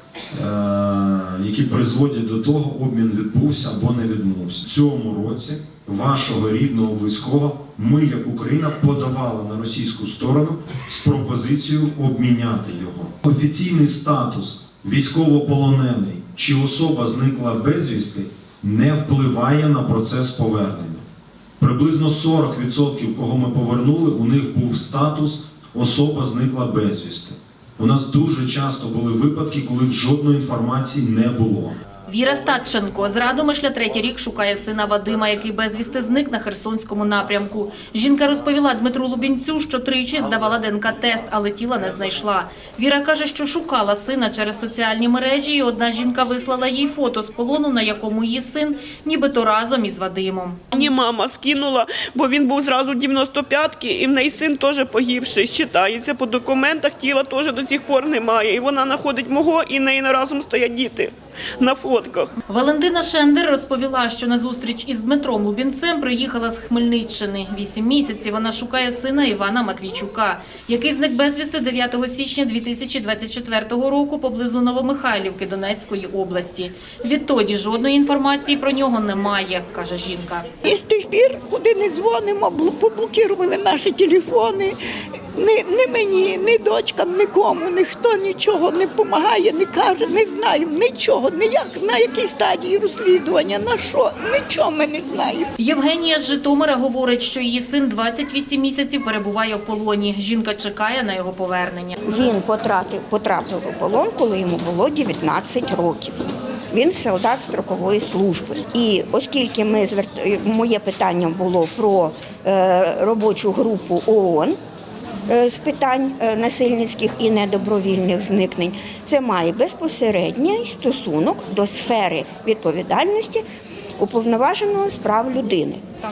які призводять до того, обмін відбувся або не відбувся. В цьому році вашого рідного близького ми, як Україна, подавали на російську сторону з пропозицією обміняти його. Офіційний статус військовополонений чи особа зникла безвісти не впливає на процес повернення. Приблизно 40% кого ми повернули, у них був статус особа зникла безвісти. У нас дуже часто були випадки, коли жодної інформації не було. Віра Статченко з Радомишля третій рік шукає сина Вадима, який безвісти зник на Херсонському напрямку. Жінка розповіла Дмитру Лубінцю, що тричі здавала ДНК-тест, але тіла не знайшла. Віра каже, що шукала сина через соціальні мережі, і одна жінка вислала їй фото з полону, на якому її син нібито разом із Вадимом. Мені мама скинула, бо він був зразу 95-ки, і в неї син теж погибший. Считається по документах, тіла теж до сих пор немає. І вона знаходить мого, і в неї разом стоять діти на фотках. Валентина Шендер розповіла, що на зустріч із Дмитром Лубінцем приїхала з Хмельниччини. Вісім місяців вона шукає сина Івана Матвійчука, який зник безвісти 9 січня 2024 року поблизу Новомихайлівки Донецької області. Відтоді жодної інформації про нього немає, каже жінка. І з тих пір, куди не дзвонимо, поблокували наші телефони. Ні, ні мені, ні дочкам, нікому, ніхто нічого не допомагає, не каже, не знаю, нічого, ніяк, на якій стадії розслідування, на що, нічого ми не знаємо. Євгенія з Житомира говорить, що її син 28 місяців перебуває в полоні. Жінка чекає на його повернення. Він потрапив, потрапив у полон, коли йому було 19 років. Він солдат строкової служби. І оскільки ми звер- моє питання було про е, робочу групу ООН з питань е, насильницьких і недобровільних зникнень, це має безпосередній стосунок до сфери відповідальності уповноваженого з прав людини.